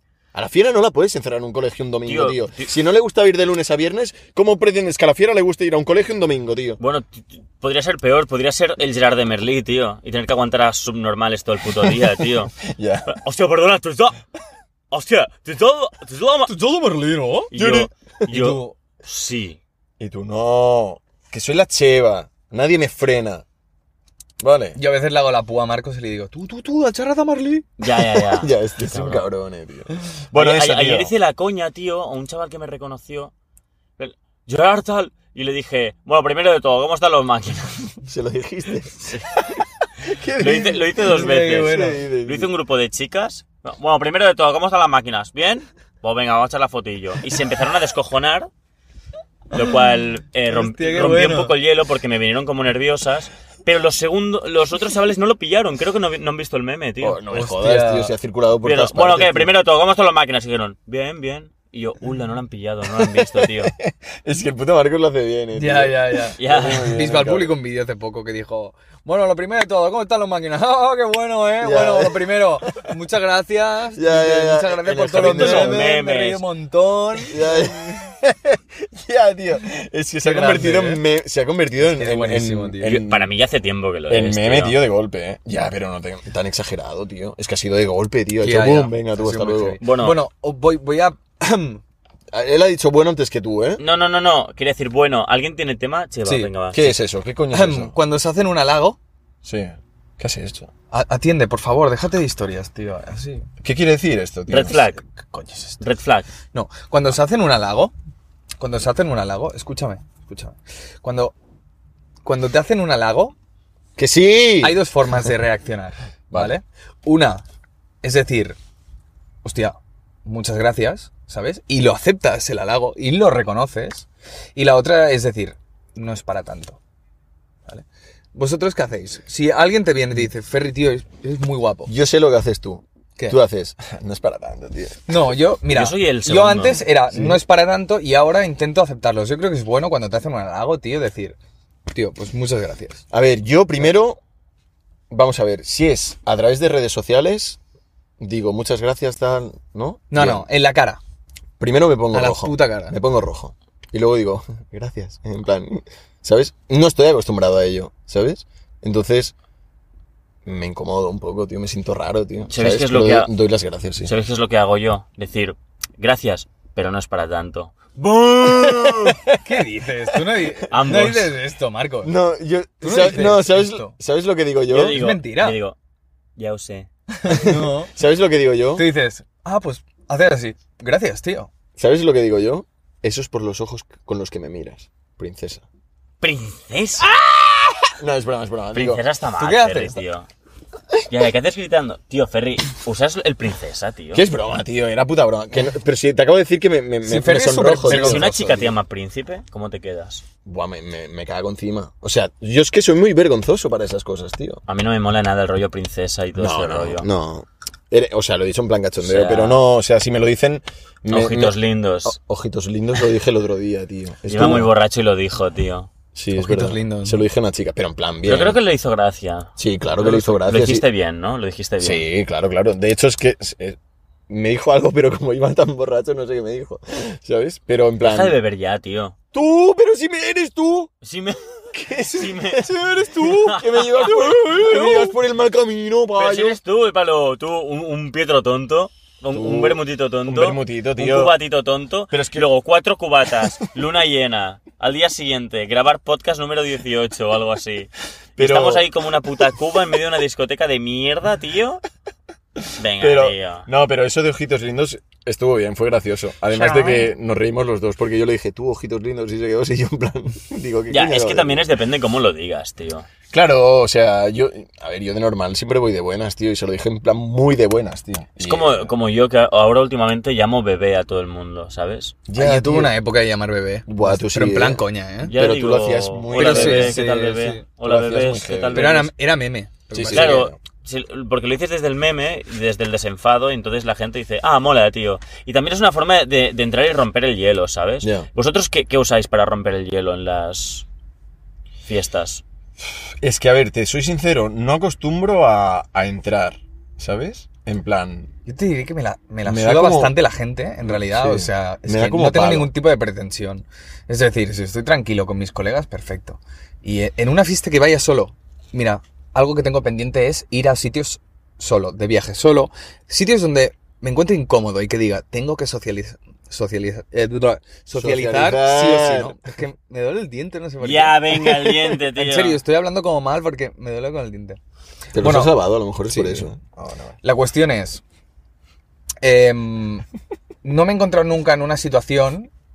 A la fiera no la puedes encerrar en un colegio un domingo, tío. Tío, tío. Si no le gusta ir de lunes a viernes, ¿cómo pretendes que a la fiera le guste ir a un colegio un domingo, tío? Bueno, t- t- podría ser peor, podría ser el Gerard de Merlí, tío. Y tener que aguantar a subnormales todo el puto día, tío. Ya. Hostia, perdona, te está. Hostia, te está. Te está. Todo Merlino. Y yo, Y yo, tú, sí. Y tú, no. Que soy la cheva. Nadie me frena. Vale. yo a veces le hago la púa a Marcos y le digo, tú, tú, tú, acharrada Marley. Ya, ya, ya. Ya, este es un cabrón, eh, tío. Bueno, ayer, eso, ayer- ayer tío. hice la coña, tío, a un chaval que me reconoció. El, Gerard tal. Y le dije, bueno, primero de todo, ¿cómo están los máquinas? Se lo dijiste. ¿Qué Lo hice, lo hice dos Mira qué veces. bueno. Lo hizo un grupo de chicas. Bueno, primero de todo, ¿cómo están las máquinas? ¿Bien? Pues venga, vamos a echar la fotillo. Y se empezaron a descojonar, lo cual eh, romp- Hostia, qué rompió bueno. un poco el hielo porque me vinieron como nerviosas. Pero los, segundo, los otros chavales no lo pillaron, creo que no, vi- no han visto el meme, tío. Oh, no me Hostia. jodas, tío. Se ha circulado por Pero, todas bueno, partes, ¿qué? tío. Primero de todo, ¿cómo están las máquinas? Y dijeron, bien, bien. Y yo, ula, no lo han pillado, no lo han visto, tío. Es que el puto Marcos lo hace bien, eh, tío. Ya, ya, ya. Ya. Bisbal publicó un vídeo hace poco que dijo, bueno, lo primero de todo, ¿cómo están los máquinas? ¡Oh, qué bueno, eh! Ya, bueno, eh. lo primero, muchas gracias. Ya, ya, ya. Muchas gracias En el por todos los jardín de los memes, me he memes. reído un montón. Ya, ya. Ya, tío. Es que se ha Qué convertido grande, eh. en me- se ha convertido en, Es en- buenísimo, en- tío. en- Yo- Para mí ya hace tiempo que lo en es, meme, tío, de golpe, eh. Ya, pero no te- tan exagerado, tío. Es que ha sido de golpe, tío. Ha Ya, hecho, ya. "Bum, venga tú, Ha sido hasta muy luego. Ah, heavy. Bueno. bueno os voy, voy a... Él ha dicho bueno antes que tú, ¿eh? No, no, no, no. Quería decir, bueno, ¿alguien tiene tema? Che, va, Sí. venga, va. ¿Qué es eso? ¿Qué coño es eso? Cuando se hacen un halago, Sí. ¿Qué has hecho? a- atiende, por favor, déjate de historias, tío. Así. ¿Qué quiere decir esto, tío? Red flag. ¿Qué coño es esto? Red flag. No, cuando se hacen un halago, cuando se hacen un halago, escúchame, escúchame. Cuando, cuando te hacen un halago, ¡Que sí! hay dos formas de reaccionar, ¿vale? Una, es decir, hostia, muchas gracias, ¿sabes? Y lo aceptas el halago y lo reconoces. Y la otra es decir, no es para tanto. ¿Vale? ¿Vosotros qué hacéis? Si alguien te viene y te dice, Ferry, tío, es, es muy guapo. Yo sé lo que haces tú. ¿Qué? Tú haces. No es para tanto, tío. No, yo, mira, Yo soy el segundo. antes era, no es para tanto y ahora intento aceptarlos. Yo creo que es bueno cuando te hacen un halago, tío, decir, tío, pues muchas gracias. A ver, yo primero, vamos a ver, si es a través de redes sociales, digo muchas gracias, tal, ¿no? No, Bien. no, en la cara. Primero me pongo A la rojo. puta cara. Me pongo rojo. Y luego digo, gracias. En plan, ¿sabes? No estoy acostumbrado a ello, ¿sabes? Entonces, me incomodo un poco, tío. Me siento raro, tío. ¿Sabes qué es Pero lo que doy, ha- doy las gracias, sí. ¿Sabéis qué es lo que hago yo? Decir, gracias, pero no es para tanto. ¿Qué dices? Tú no, di- Ambos. no dices esto, Marcos. No, yo. Tú no sa- dices no, ¿sabes, esto. ¿sabes lo que digo yo? Yo digo, mentira. yo digo, ya lo sé. No. ¿Sabes lo que digo yo? Tú dices, ah, pues hacer así. Gracias, tío. ¿Sabes lo que digo yo? Eso es por los ojos con los que me miras, princesa. ¡Princesa! No, es broma, es broma. Digo, Princesa está mal, qué haces? Ferri, tío. ¿Y ahora qué haces gritando? Tío, Ferry, usas el princesa, tío. ¿Qué es broma, tío? Era puta broma. Que no- pero si te acabo de decir que me, me, Si me- me Ferri es sonrojo. súper tío. Si una vergonzoso, chica te tío. llama príncipe, ¿cómo te quedas? Buah, me, me, me cago encima. O sea, yo es que soy muy vergonzoso para esas cosas, tío. A mí no me mola nada el rollo princesa y todo ese no, rollo. no. Ere- O sea, lo he dicho en plan cachondeo, O sea, pero no, o sea, si me lo dicen... me- Ojitos me- lindos. O- ojitos lindos lo dije el otro día, tío. Iba Estuvo- muy borracho y lo dijo, tío. Sí, es Ojitos verdad. lindos. Se lo dije a una chica, pero en plan bien. Yo creo que le hizo gracia. Sí, claro que le hizo gracia. Lo sí. dijiste bien, ¿no? Lo dijiste bien. Sí, claro, claro. De hecho, es que eh, me dijo algo, pero como iba tan borracho, no sé qué me dijo. ¿Sabes? Pero en plan. Deja de beber ya, tío. ¡Tú! ¡Pero si me eres tú! Sí me... ¿Qué Si me- si eres tú! ¡Que me llevas por, que me llevas por el mal camino, Pero si payo! eres tú, el palo, tú, un, un Pietro tonto, un, Tú, un bermutito tonto, un bermutito, tío. un cubatito tonto, Pero es que- luego cuatro cubatas, luna llena, al día siguiente, grabar podcast número 18 o algo así. Y Pero- Estamos ahí como una puta cuba en medio de una discoteca de mierda, tío. Venga, Pero, tío. no, pero eso de ojitos lindos estuvo bien, fue gracioso. Además de que nos reímos los dos, porque yo le dije, tú, ojitos lindos, y se quedó así, yo en plan, digo, ¿qué Ya, coño es acabo que de también es depende cómo lo digas, tío. decir? Claro, o sea, yo, a ver, yo de normal siempre voy de buenas, tío, y se lo dije en plan muy de buenas, tío. Es Y, como, como yo que ahora últimamente llamo bebé a todo el mundo, ¿sabes? Ya, yo tuve tío. una época de llamar bebé. Buah, tú Pero sí, en plan eh. coña, ¿eh? Ya Pero tú digo, lo hacías muy Hola, heavy". bebé, Sí, ¿qué tal, sí, bebé? sí. Hola, Lo hacías muy bebés, ¿qué heavy. tal, Pero era, bebés? era meme. Lo Sí, que sí. pasa Claro, si- porque lo dices desde el meme, desde el desenfado, y entonces la gente dice, ah, mola, tío. Y también es una forma de, de entrar y romper el hielo, ¿sabes? Ya. ¿Vosotros qué, qué usáis para romper el hielo en las fiestas? Es que, a ver, te soy sincero, no acostumbro a, a entrar, ¿sabes? En plan, Yo te diré que me la, me la Me da suda como- bastante la gente, en realidad. Sí. O sea, es Me da que como no tengo palo. ningún tipo de pretensión. Es decir, si estoy tranquilo con mis colegas, perfecto. Y eh, en una fiesta que vaya solo, mira, algo que tengo pendiente es ir a sitios solo, de viaje solo, sitios donde me encuentre incómodo y que diga, tengo que eh, socializar. Socializar, socializar, sí o sí, ¿no? Socializar. Es que me duele el diente, no sé por Ya, qué. venga el diente, tío. En serio, estoy hablando como mal porque me duele con el diente. te los Bueno, has lavado, a lo mejor es sí. por eso. La cuestión es. em, no me he encontrado nunca en una situación